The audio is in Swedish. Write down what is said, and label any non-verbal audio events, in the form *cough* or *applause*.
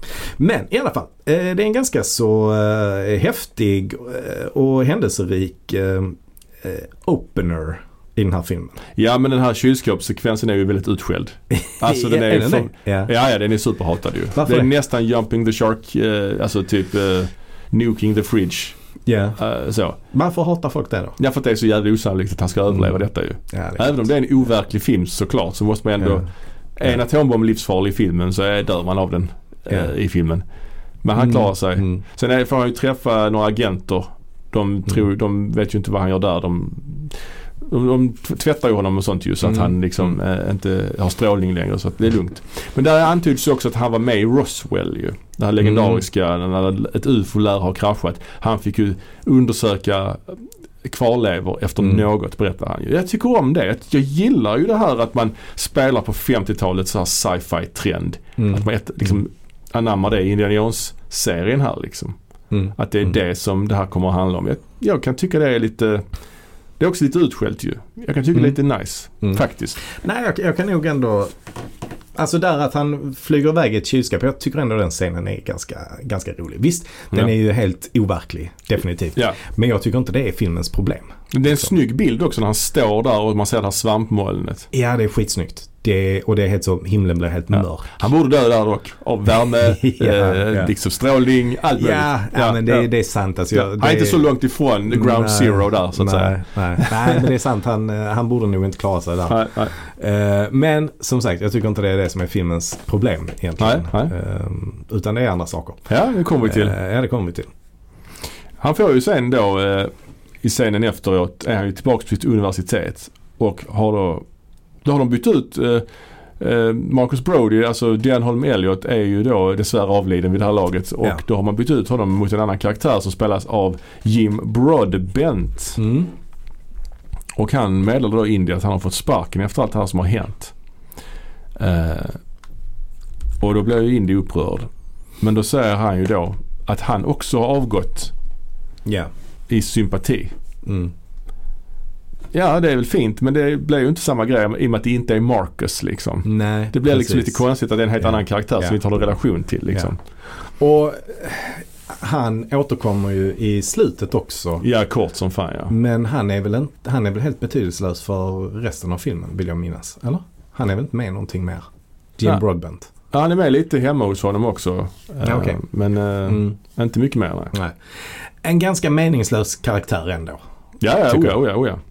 Men i alla fall, eh, det är en ganska så eh, häftig eh, och händelserik eh, eh, opener i den här filmen. Ja men den här kylskåpssekvensen är ju väldigt *laughs* utskälld. Alltså den är, ju Eller som, det? Ja. Ja ja den är superhatad ju. Varför det är det? nästan Jumping the Shark, eh, alltså typ eh, Nuking the Fridge. Ja. Eh, så. Varför hatar folk det då? Ja för att det är så jävla osannolikt att han ska överleva Mm. detta ju. Ja, det Även om det är en overklig film såklart så måste man ändå, är en atombomb livsfarlig i filmen så är, dör man av den eh, Ja. i filmen. Men han Mm. klarar sig. Mm. Sen är, får han ju träffa några agenter. De, tror, de vet ju inte vad han gör där. De, de, de tvättar ju honom och sånt ju så att Mm. han liksom eh, inte har strålning längre så att det är lugnt. Men där antyds ju också att han var med i Roswell ju. Det här legendariska Mm. när ett UFO lär ha kraschat. Han fick ju undersöka kvarlevor efter Mm. något berättar han ju. Jag tycker om det. Jag gillar ju det här att man spelar på 50-talets så här sci-fi trend. Mm. Att man ett, liksom anammar det i Indiana Jones-serien här liksom. Mm. Att det är Mm. det som det här kommer att handla om. Jag, jag kan tycka det är lite Det är också lite utskällt ju. Jag kan tycka Mm. det är lite nice Mm. faktiskt. Nej, jag, jag kan nog ändå... Alltså där att han flyger iväg i ett kylskåp. Jag tycker ändå den scenen är ganska, ganska rolig. Visst, den Ja. är ju helt overklig. Definitivt. Ja. Men jag tycker inte det är filmens problem. Det är en snygg bild också när han står där och man ser det här svampmolnet. Ja, det är skitsnyggt. Det är, och det är helt så, himlen blir helt Ja. mörk. Han borde dö där dock. Av *laughs* värme, Ja, eh, ja. Liksom strålning, allt Ja, möjligt. ja, men det, det är sant. Alltså, jag, Han det är inte så långt ifrån the ground zero där så att nej, säga. Nej, nej, men det är sant. Han, eh, han borde nog inte klara sig där. Nej, nej. Eh, Men som sagt, jag tycker inte det är det som är filmens problem egentligen. Nej, Eh, Utan det är andra saker. Ja, det kommer vi till. Eh, Ja, det kommer vi till. Han får ju sen då eh, i scenen efteråt är han ju tillbaka på sitt universitet och har då, då har de bytt ut eh, eh, Marcus Brody, alltså Dan Holm Elliot är ju då dessvärre avliden vid det här laget och Ja. då har man bytt ut honom mot en annan karaktär som spelas av Jim Broadbent. Mm. Och han meddelar då Indy att han har fått sparken efter allt det här som har hänt. Eh, och då blir ju Indy upprörd. Men då säger han ju då att han också har avgått Ja. i sympati. Mm. Ja, det är väl fint men det blir ju inte samma grej i och med att det inte är Marcus liksom. Nej, Det blir liksom precis. lite konstigt att det är en helt Ja. annan karaktär Ja. som vi inte har någon relation till liksom. Och eh, han återkommer ju i slutet också. Ja, kort som fan ja. Men han är, väl en, han är väl helt betydelselös för resten av filmen vill jag minnas. Eller? Han är väl inte med någonting mer? Jim Ja. Broadbent. ja. Han är med lite hemma hos honom också. Eh, okej. Men eh, Mm. inte mycket mer nej. Nej. En ganska meningslös karaktär ändå. Ja, ja, Tycker oja, oja, oja.